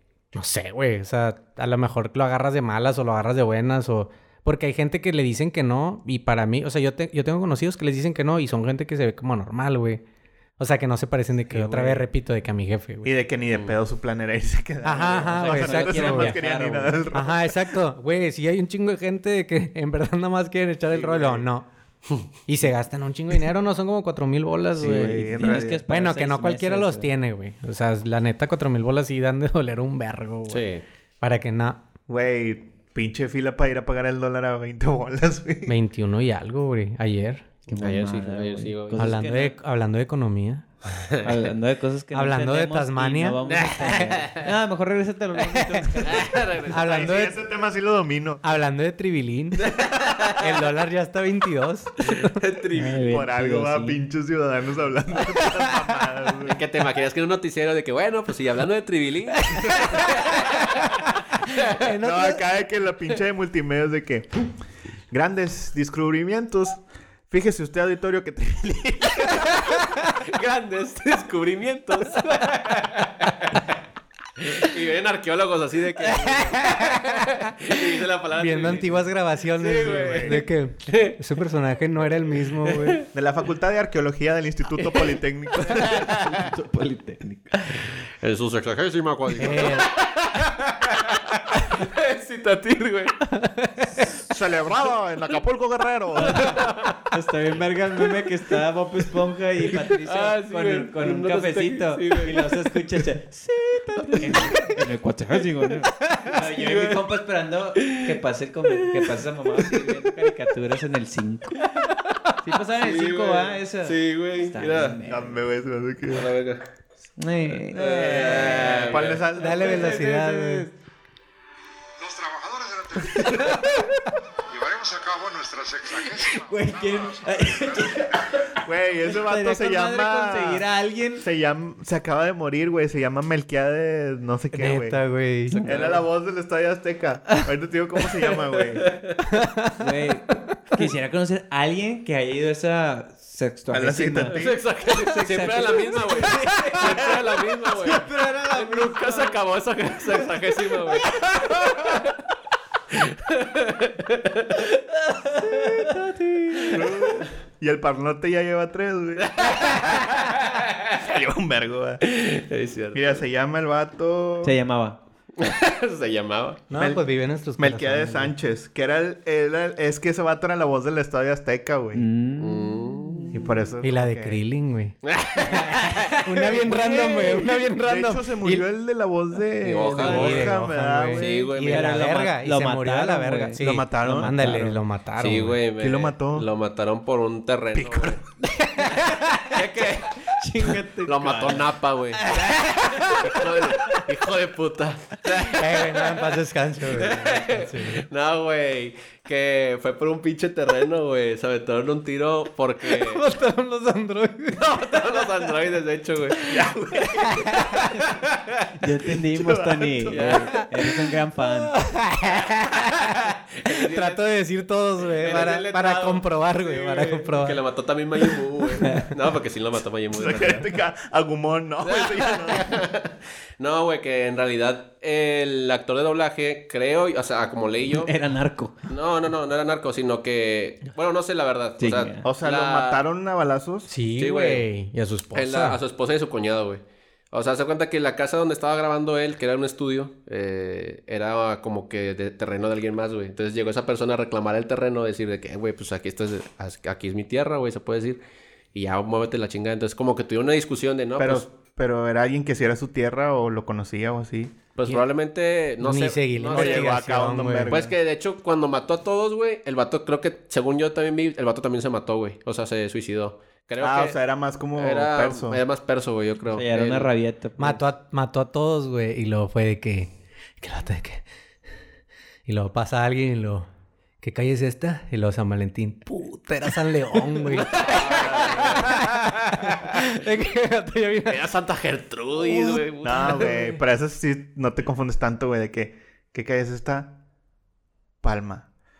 no sé, güey. O sea, a lo mejor lo agarras de malas o lo agarras de buenas o... Porque hay gente que le dicen que no y para mí, o sea, yo, te- yo tengo conocidos que les dicen que no y son gente que se ve como normal, güey. O sea, que no se parecen de que Sí, otra güey. vez repito de que a mi jefe, güey. Y de que ni de pedo su plan era irse a quedar. Ajá, ajá, güey. güey, O sea, exacto, nosotros nada más güey. querían ir a Claro, dar el rol. Ajá, exacto. Güey, si hay un chingo de gente de que en verdad nada más quieren echar el rollo, no. Y se gastan un chingo de dinero, no son como cuatro mil bolas, Sí, güey. güey. Y en tienes realidad. que esperar Bueno, que seis no cualquiera meses, los güey. tiene, güey. O sea, la neta, cuatro mil bolas sí dan de doler un vergo, güey. Sí. Para que no. Güey, pinche fila para ir a pagar el dólar a 20 bolas, güey. 21 y algo, güey. Ayer. Qué Ayer sí, mamada, ayer güey. sí, güey. Cosas hablando, que de, hablando de economía. no- hablando de cosas que no Hablando de entendemos y Tasmania. No, vamos a entender. Ah, mejor regrésate a lo Pues, hablando, Ay, de, sí, Ese tema sí lo domino. hablando de tribilín. el dólar ya está 22. Por algo va pinches ciudadanos hablando de puras mamadas, güey. ¿Qué te imaginas que era un noticiero de que, bueno, pues sí, hablando de tribilín? En No, otro- acá de que la pinche de multimedia es de que... Grandes descubrimientos. Fíjese usted, auditorio, que... Grandes descubrimientos. y ven arqueólogos así de que... y dice la palabra Viendo tribilín. antiguas grabaciones, Sí, güey, güey. De que su personaje no era el mismo, güey. De la Facultad de Arqueología del Instituto Politécnico. Politécnico. En su sexagésima cuadrilla. Eh, Citatir, güey. Celebrado en Acapulco Guerrero. Está bien verga el meme que está Bob Esponja y Patricia Ah, sí, con, güey. con un No te- cafecito. sí, güey. y los escucha che, sí, tata". En el cuatrajésimo, ¿no? No, Yo y mi compa esperando que pase el comen- que pase esa mamá viendo caricaturas en el 5. Sí pasaban en el 5, ¿va? Esa. Sí, güey. Está Mira. bien, verga. Dame, güey, se me hace que- La verga. Eh, Eh, ¿Cuál es al- Dale velocidad, güey. Los trabajadores de la televisión llevaremos a cabo nuestra sexagésima. Güey, ¿quién? Güey, ese vato Estaría se con madre llama... conseguir a alguien Se llama... Se acaba de morir, güey. Se llama Melquiades... No sé qué, güey. Neta, güey. Era la voz del Estadio Azteca. Ahorita te digo cómo se llama, güey. Güey, quisiera conocer a alguien que haya ido a esa A la sextuagésima. cita. Sexagésima. Siempre era la misma, güey. Siempre era la misma, güey. era la Nunca se acabó esa sexagésima, güey. Y el parlote ya lleva tres, güey. lleva un vergo, güey. Es cierto. Mira, se llama el vato... Se llamaba. Se llamaba. No, Mel- pues vive en nuestros Melquiades corazones, Sánchez, que era el, era el- Es que ese vato era la voz del Estadio Azteca, güey. Mm. güey. Y por eso. Y la como de que- Krillin, güey. una bien random, güey. Una bien De random. hecho, se murió el de la voz de. de Gohan, de güey. Gohan, Gohan, ¿verdad, güey. güey? Sí, güey. Y mira. de la lo ma- verga. Y lo se murió de la mataron, verga. güey. Sí. ¿Lo mataron? Ándale, Mataron. lo mataron. Sí, güey. me- ¿Quién lo mató? Lo mataron por un terreno. güey. Ya que Chingate. lo mató Napa, güey. hijo, de, hijo de puta. Eh, güey, no, en paz descanso, güey. Sí, güey. No, güey. Que fue por un pinche terreno, güey. Se aventaron un tiro porque. Mataron los androides. No, mataron los androides, de hecho, güey. Ya entendimos, Tony. Ya. Eres un gran fan. Trato de decir todos, güey. Eres Para, el para letrado. comprobar, güey. Sí, para comprobar. Que lo mató también Mayimu, güey. No, porque sí lo mató Mayimu. O de sea, verdad. que- que Agumon, no. eso ya no. No, güey, que en realidad el actor de doblaje, creo, o sea, como leí yo. Era narco. No, no, no, no era narco, sino que. Bueno, no sé la verdad. Sí, o sea, mira. O sea, la- lo mataron a balazos. Sí, Sí, güey. güey. Y a su esposa. en la- a su esposa y su cuñado, güey. O sea, se cuenta que la casa donde estaba grabando él, que era un estudio, eh, era como que de terreno de alguien más, güey. Entonces llegó esa persona a reclamar el terreno, decir de que, "Eh, güey, pues aquí, esto es, as- aquí es mi tierra, güey, se puede decir. Y ya muévete la chingada. Entonces, como que tuvieron una discusión de, no, pero, pues, pero era alguien que si era su tierra o lo conocía o así. pues probablemente, no Ni sé. seguí la no sé, investigación, investigación, güey. güey. Pues que de hecho, cuando mató a todos, güey, el vato, creo que, según yo también vi, el vato también se mató, güey. O sea, se suicidó. Creo ah, que o sea, era más como era, perso. era más perso, güey, yo creo. O sea, era una El- rabieta. pues. Mató a, mató a todos, güey. Y luego fue de que. que lo de que. Y luego pasa alguien y luego. ¿Qué calle es esta? Y luego San Valentín. Puta, era San León, güey. De que, vato, yo vi- Era Santa Gertrudis, güey. puta. No, güey. Pero eso sí, no te confundes tanto, güey, de que... ¿Qué calle es esta? Palma.